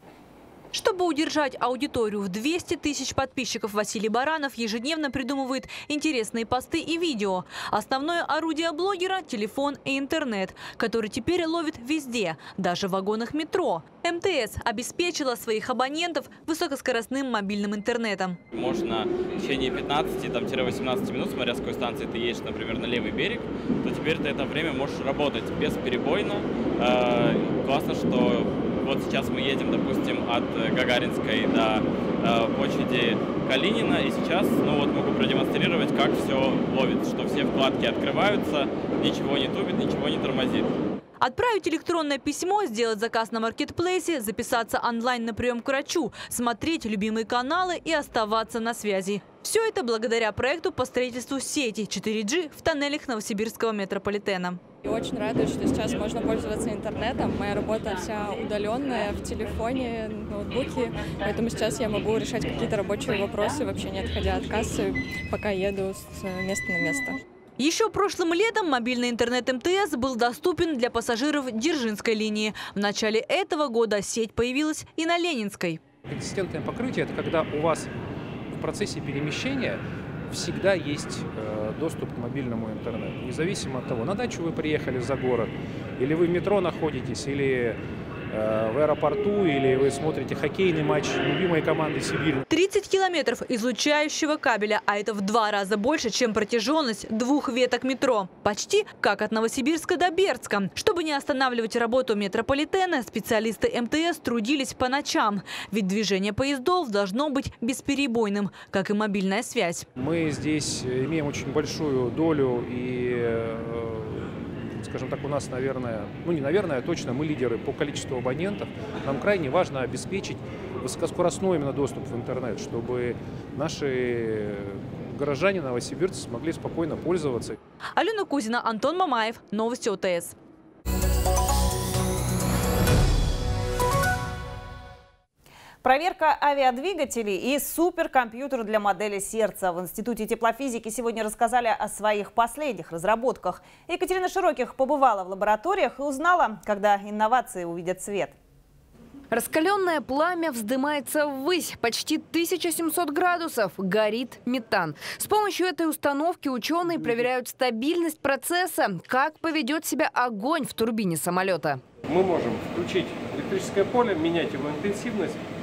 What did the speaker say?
Чтобы удержать аудиторию в 200 тысяч подписчиков, Василий Баранов ежедневно придумывает интересные посты и видео. Основное орудие блогера – телефон и интернет, который теперь ловит везде, даже в вагонах метро. МТС обеспечила своих абонентов высокоскоростным мобильным интернетом. Можно в течение 15-18 минут, смотря с какой станции ты едешь, например, на левый берег, то теперь ты это время можешь работать бесперебойно. Э, классно, что вот сейчас мы едем, допустим, от Гагаринской до э, площади Калинина, и сейчас, ну вот, могу продемонстрировать, как все ловит, что все вкладки открываются, ничего не тупит, ничего не тормозит. Отправить электронное письмо, сделать заказ на маркетплейсе, записаться онлайн на прием к врачу, смотреть любимые каналы и оставаться на связи. Все это благодаря проекту по строительству сети 4G в тоннелях Новосибирского метрополитена. И очень радует, что сейчас можно пользоваться интернетом. Моя работа вся удаленная, в телефоне, ноутбуке. Поэтому сейчас я могу решать какие-то рабочие вопросы, вообще не отходя от кассы, пока еду с места на место. Еще прошлым летом мобильный интернет МТС был доступен для пассажиров Дзержинской линии. В начале этого года сеть появилась и на Ленинской. Консистентное покрытие – это когда у вас в процессе перемещения всегда есть э, доступ к мобильному интернету. Независимо от того, на дачу вы приехали за город, или вы в метро находитесь, или в аэропорту или вы смотрите хоккейный матч любимой команды Сибирь. 30 километров излучающего кабеля, а это в два раза больше, чем протяженность двух веток метро. Почти как от Новосибирска до Бердска. Чтобы не останавливать работу метрополитена, специалисты МТС трудились по ночам. Ведь движение поездов должно быть бесперебойным, как и мобильная связь. Мы здесь имеем очень большую долю и э, скажем так, у нас, наверное, ну не наверное, а точно мы лидеры по количеству абонентов. Нам крайне важно обеспечить высокоскоростной именно доступ в интернет, чтобы наши горожане, новосибирцы смогли спокойно пользоваться. Алена Кузина, Антон Мамаев, Новости ОТС. Проверка авиадвигателей и суперкомпьютер для модели сердца. В Институте теплофизики сегодня рассказали о своих последних разработках. Екатерина Широких побывала в лабораториях и узнала, когда инновации увидят свет. Раскаленное пламя вздымается ввысь, почти 1700 градусов, горит метан. С помощью этой установки ученые проверяют стабильность процесса, как поведет себя огонь в турбине самолета. Мы можем включить электрическое поле, менять его интенсивность,